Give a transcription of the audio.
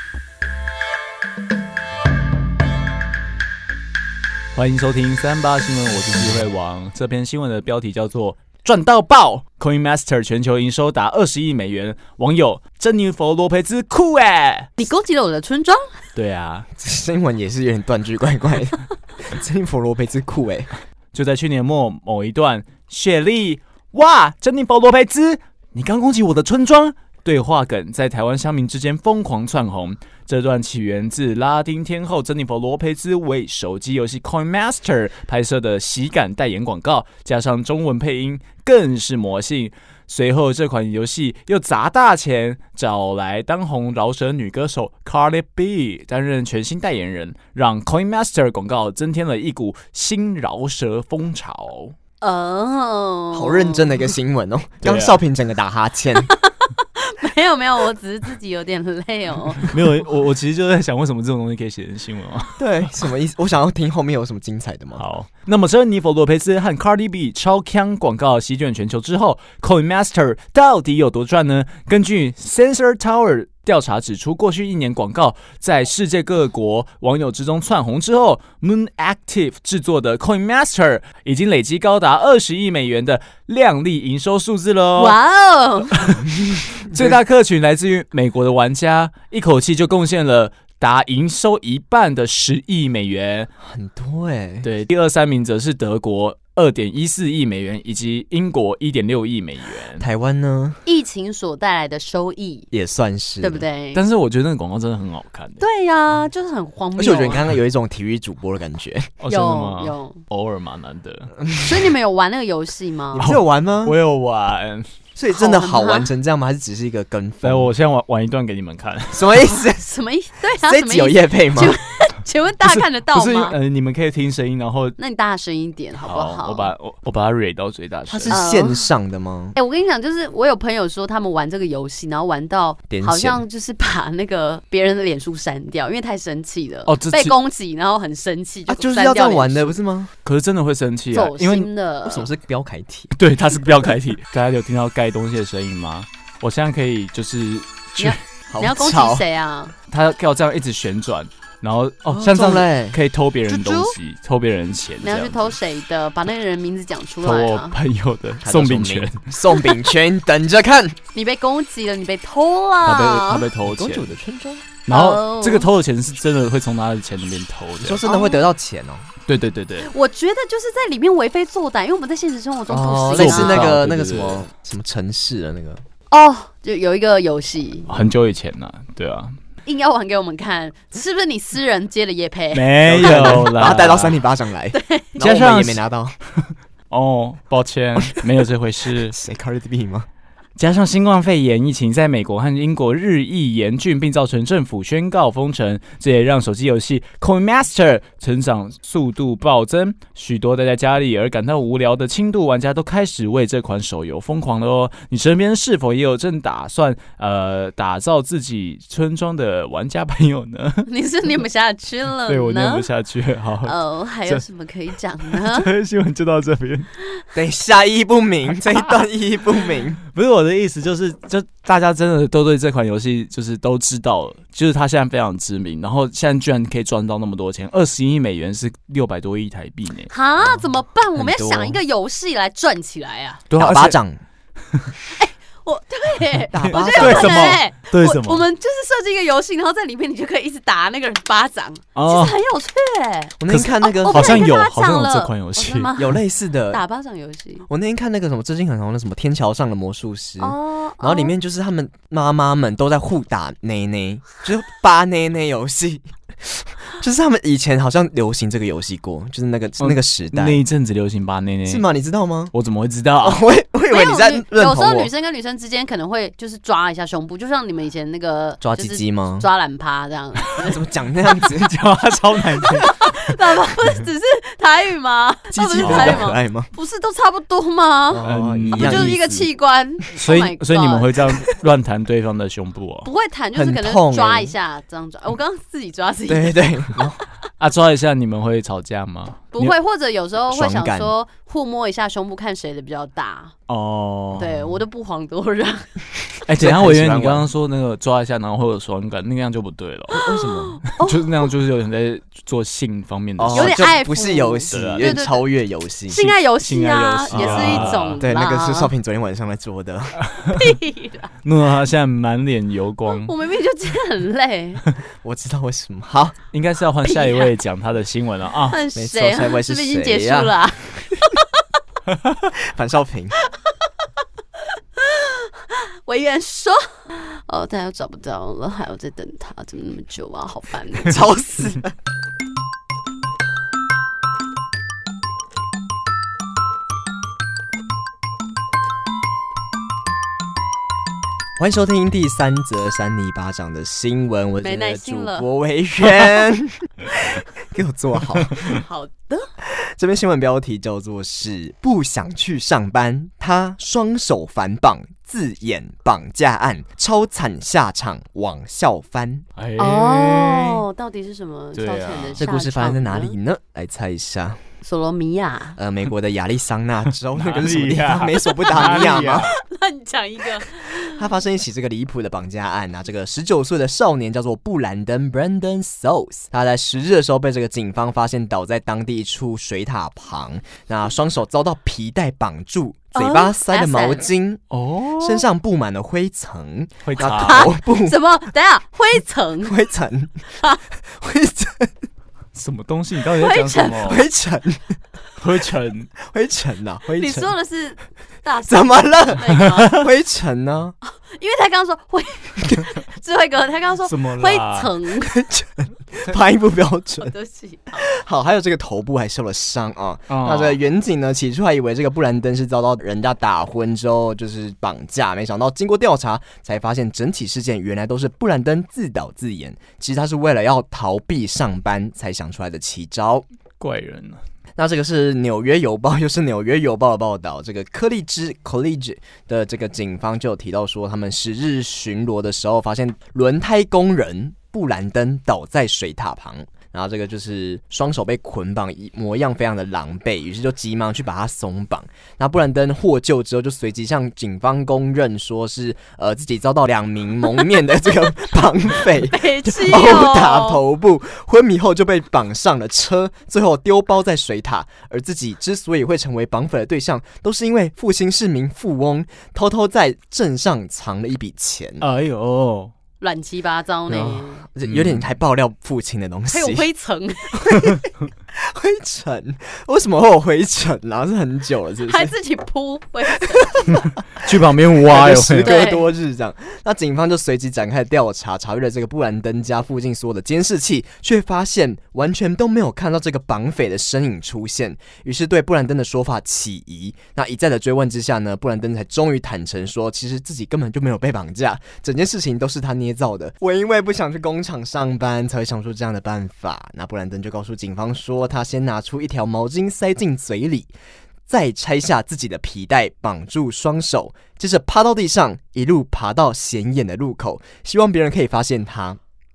欢迎收听三八新闻，我是智慧王。这篇新闻的标题叫做“赚到爆 ”，Coin Master 全球营收达二十亿美元，网友珍妮佛罗佩兹酷哎、你攻击了我的村庄，对啊，新闻也是有点断句怪怪 的。珍妮佛罗佩兹酷哎、就在去年末某一段，雪莉哇，珍妮佛罗佩兹，你刚攻击我的村庄。对话梗在台湾乡民之间疯狂窜红。这段起源自拉丁天后珍妮佛·罗佩兹为手机游戏 Coin Master 拍摄的喜感代言广告，加上中文配音，更是魔性。随后，这款游戏又砸大钱，找来当红饶舌女歌手 Cardi B 担任全新代言人，让 Coin Master 广告增添了一股新饶舌风潮。哦，好认真的一个新闻哦。对啊刚少平整个打哈欠， 没有没有，我只是自己有点累哦。 没有，我我其实就在想，为什么这种东西可以写成新闻啊？对，什么意思？我想要听后面有什么精彩的吗？好，那么珍妮佛·洛佩兹和 Cardi B 超强广告席卷全球之后，Coin Master 到底有多赚呢？根据 Sensor Tower 调查指出，过去一年广告在世界各国网友之中窜红之后，Moon Active 制作的 Coin Master 已经累积高达二十亿美元的亮丽营收数字喽。哇哦，最大客群来自于美国的玩家，一口气就贡献了达营收一半的十亿美元。很多哎、对，第二三名则是德国二点一四亿美元，以及英国一点六亿美元。台湾呢疫情所带来的收益，也算是，嗯对不？对？但是我觉得那个广告真的很好看、欸，对呀、就是很荒谬啊。而且我觉得你刚刚有一种体育主播的感 觉，哦，真的啊有嗯吗？有，偶尔嘛，难得。所以你们有玩那个游戏吗 你？不是有玩吗？我有玩，所以真的好好玩吗玩成这样吗？还是只是一个跟来，风？我先玩玩一段给你们看。什么意 思？什么意思？对啊，这一什么集有意思？叶配吗？请问大家看得到不是，吗？呃，你们可以听声音，然后那你大声一点好不我把我我把它 r 到最大它声。是呃线上的吗？哎、我跟你讲，就是我有朋友说他们玩这个游戏，然后玩到点好线像就是把那个别人的脸书删掉，因为太生气了，哦这被这攻击，然后很生气，啊，就是删要这掉样玩脸的，书呃不是吗？可是真的会生气啊走，因为心的。为什么是标楷体？对，它是标楷体。大家有听到盖东西的声音吗？我现在可以就是你要好你要攻击吵谁啊？它要这样一直旋转，然后哦，像这样中了子欸可以偷别人猪东猪西，偷别人钱，你这要样去子偷谁的？把那个人名字讲出偷来我啊！朋友的他叫送饼什么权名，送饼圈，等着 看。你被攻击了，你被偷了。他被他被偷钱，的村庄，然哦后这个偷的钱是真的会从他的钱里面偷你的说，真的会得到钱哦？对对对对，我觉得就是在里面为非作歹，因为我们在现实生活中哦不类行似啊。那个做不到那个对对什对么什么城市的那个，哦，就有一个游戏很久以前了，对啊，硬要玩给我们看，是不是你私人接的夜配？没有 啦，把他带到三里巴掌来，加然后我上们也没拿到，哦，抱歉，没有这回事。 谁 Cardi B 吗？加上新冠肺炎疫情在美国和英国日益严峻，并造成政府宣告封城，这也让手机游戏 Coin Master 成长速度暴增。许多待在家里而感到无聊的轻度玩家都开始为这款手游疯狂了哦。你身边是否也有正打算呃打造自己村庄的玩家朋友呢？ 你是念不下去了对我念呢不？下去， 好，哦，还有什么可以讲呢？这新闻就到这边。等一下意义不明，这一段意义不明。不是我的意思，就是就大家真的都对这款游戏就是都知道了，就是它现在非常知名，然后现在居然可以赚到那么多钱，二十亿美元是六百多亿台币呢。哈，怎么办？我们很要多想一个游戏来赚起来 啊！对打巴，掌，我对，打我巴觉掌得有对可 什能么欸。对我什我么？们就是设计一个游戏，然后在里面你就可以一直打那个人巴掌，哦其实，很有趣哎。我那天看那个哦好像有，我不能跟大家好像有讲这了款游戏真的。吗？有类似的，打巴掌游戏我那天看那个什么最近很红的什么天桥上的魔术师，嗯哦，然后里面就是他们妈妈们都在互打内内，哦就是扒内内游戏， 就是他们以前好像流行这个游戏过，就是那个、嗯那个时代那一阵子流行吧，内内是吗？你知道吗？我怎么会知哦道？， 我以我以没为有你在女认有时同候女我。生跟女生之间可能会就是抓一下胸部，就像你们以前那个抓就鸡是鸡吗？抓懒趴这样， 怎么讲那样子？讲话 超难听，那不是只是台语吗？鸡那不鸡哦是比台较语可吗？爱吗？不是都差不多吗？哦， 一嗯啊不样就是一个意思器官？所 Oh my 以 God 所以你们会这样乱弹对方的胸部 哦？不会弹，就是很可能痛抓欸一下这样抓。呃我刚刚自己抓自己，对对对，啊，抓一下你们会吵架吗？不你会，或者有时候会爽想感说互摸一下胸部，看谁的比较大。哦。对我都不遑多让，哎，等一下很我以喜为你欢刚玩刚说那个抓一下，然后会有爽感，那样就不对了。为什么？哦就是那样，就是有点在做性方面的哦，事。有点就爱不是抚游戏，对啊有对点对对超越游戏。性爱游戏啊，性也爱游戏啊是一种对，那个是少啦平昨天晚上来做的。屁啦 诺他现在满脸油光， 我明明就真的很 累，我知道为什么。好，应该是要换下一位讲他的新闻了啊。很错谁啊？下一位是是不是已经结谁束呀了啊？樊少 平，委员说：“哦，大家找不到了，还要再等他，怎么那么久啊？好烦 哦吵死了。欢迎收听第三则扇你巴掌的新闻，我没是耐心主了播维轩， 给我坐好。好 的，这篇新闻标题叫做是“不想去上班，他双手反绑自演绑架案，超惨下场往校翻哎，哦，到底是什么超对啊前的？”。这故事发生在哪里？呢？来猜一下，。索罗米亚呃，美国的亚利桑那州那个是什么地哪里呀方？美索不达米亚哪里呀吗？乱讲一个，它发生一起这个离谱的绑架案啊！这个十九岁的少年叫做布兰登 （Brandon Souls），他在十日的时候被这个警方发现倒在当地一处水塔旁，那双手遭到皮带绑住，嘴巴塞了毛巾，哦，身上布满了灰尘，会那擦头部，什么？等一下，灰尘灰尘，灰尘，什么东西？你到底在讲什么？灰尘，灰尘，灰尘啊呐，灰你说尘，的是大嫂怎么了？那个吗？灰尘啊呢？啊因为他刚刚说灰， 智慧哥，他刚刚说什么啦灰尘， 哦发音不标准。对不起，好，还有这个头部还受了伤啊。哦那这个远景呢，起初还以为这个布兰登是遭到人家打昏之后就是绑架，没想到经过调查才发现，整体事件原来都是布兰登自导自演。其实他是为了要逃避上班才想出来的奇招。怪人啊！那这个是《纽约邮报》， 又是《纽约邮报》的报道。这个科利兹 （College） 的这个警方就有提到说，他们十日巡逻的时候发现轮胎工人布兰登倒在水塔旁。然后这个就是双手被捆绑，一模样非常的狼狈，于是就急忙去把他松绑。那布兰登获救之后，就随即向警方供认说是呃自己遭到两名蒙面的这个 绑匪北七哦殴哦 打头部，昏迷后就被绑上了车，最后丢包在水塔。而自己之所以会成为绑匪的对象，都是因为父亲是名富翁，偷偷在镇上藏了一笔钱，哦哎呦，乱七八糟呢，而且有点还爆料父亲的东西还。有灰尘， 哦灰尘，为什么会有灰尘啊？ 是很久了，是不还是？自己铺灰尘。去旁边挖 感哟觉，时对隔多日这样，那警方就随即展开调查，查阅了这个布兰登家附近所有的监视器，却发现完全都没有看到这个绑匪的身影出现，于是对布兰登的说法起疑。那一再的追问之下呢，布兰登才终于坦诚说，其实自己根本就没有被绑架，整件事情都是他捏造的。我因为不想去工厂上班，才会想出这样的办法。那布兰登就告诉警方说，他先拿出一条毛巾塞进嘴里，再拆下自己的皮带绑住双手，接着趴到地上，一路爬到显眼的路口，希望别人可以发现他。